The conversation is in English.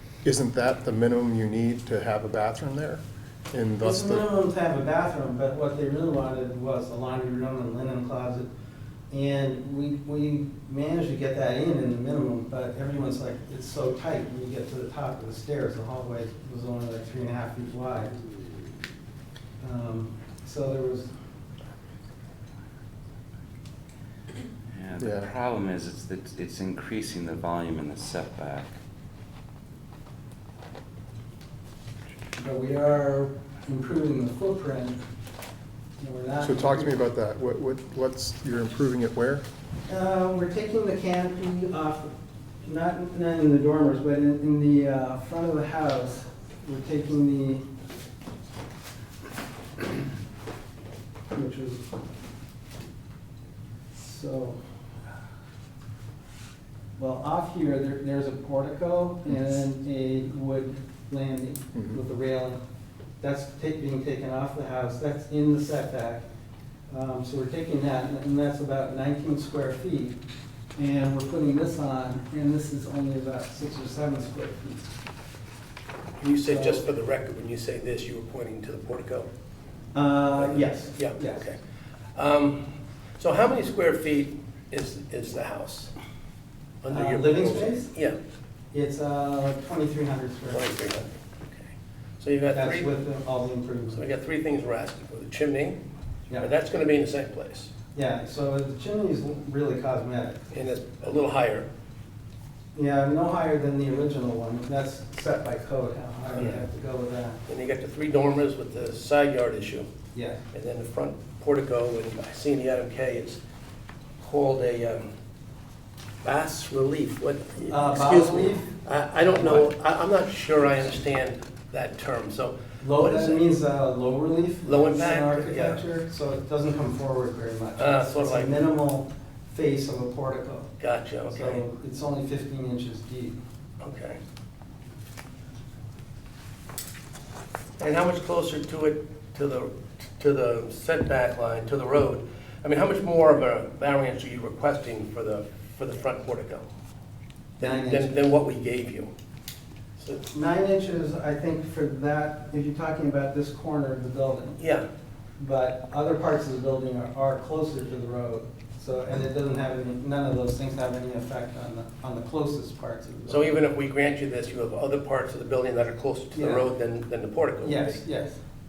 isn't that the minimum you need to have a bathroom there? And thus It's the. minimum to have a bathroom, but what they really wanted was a laundry room and linen closet. And we, we managed to get that in in the minimum, but everyone's like, it's so tight when you get to the top of the stairs. The hallway was only like three and a half feet wide. Um, So there was, Yeah, the Yeah. problem is, it's, it's- it's increasing the volume in the setback. But we are improving the footprint. and we're not- So talk to me about that. What, what, what's, you're improving it where? Uh, we're taking the canopy off, not, not in the dormers, but in, in the, uh, front of the house. We're taking the, which is, so. Well, off here, there, there's a portico and a wood landing Mhm. with a railing. That's take, being taken off the house, that's in the setback. Um, so we're taking that, and that's about nineteen square feet. And we're putting this on, and this is only about six or seven square feet. You said, just for the record, when you say this, you were pointing to the portico? Uh, yes. Yeah, yes. okay. Um, So how many square feet is, is the house? under Uh, your living proposal? space? Yeah, It's, uh, twenty-three hundred square feet. twenty-three hundred, okay. So you've got That's three, with the- all the so we improvements. got three things we're asking for, the chimney, but Yeah, that's gonna be in the same place, yeah, so the chimney's really cosmetic. and it's a little higher. Yeah, no higher than the original one, that's set by code, how high you have to go with that. And you got the three dormers with the side yard issue, Yeah, and then the front portico, and I see in the item K, it's called a um, bas relief, what? Uh, bas excuse me. relief? I, I don't know, I, I'm not sure I understand that term, so. low, what is that it? means, uh, low relief. Low It's impact, in yeah. Architecture, so it doesn't come forward very much. Uh, sort It's of a like- Minimal face of a portico. Gotcha, okay, So it's only fifteen inches deep. okay. And how much closer to it, to the, to the setback line, to the road? I mean, how much more of a variance are you requesting for the, for the front portico? Nine Than, inches. than than what we gave you? So, Nine inches, I think, for that, if you're talking about this corner of the building. yeah. But other parts of the building are, are closer to the road, so, and it doesn't have any, none of those things have any effect on the, on the closest parts of the So building. even if we grant you this, you have other parts of the building that are closer to the Yeah. road than, than the portico? would be? Yes, yes.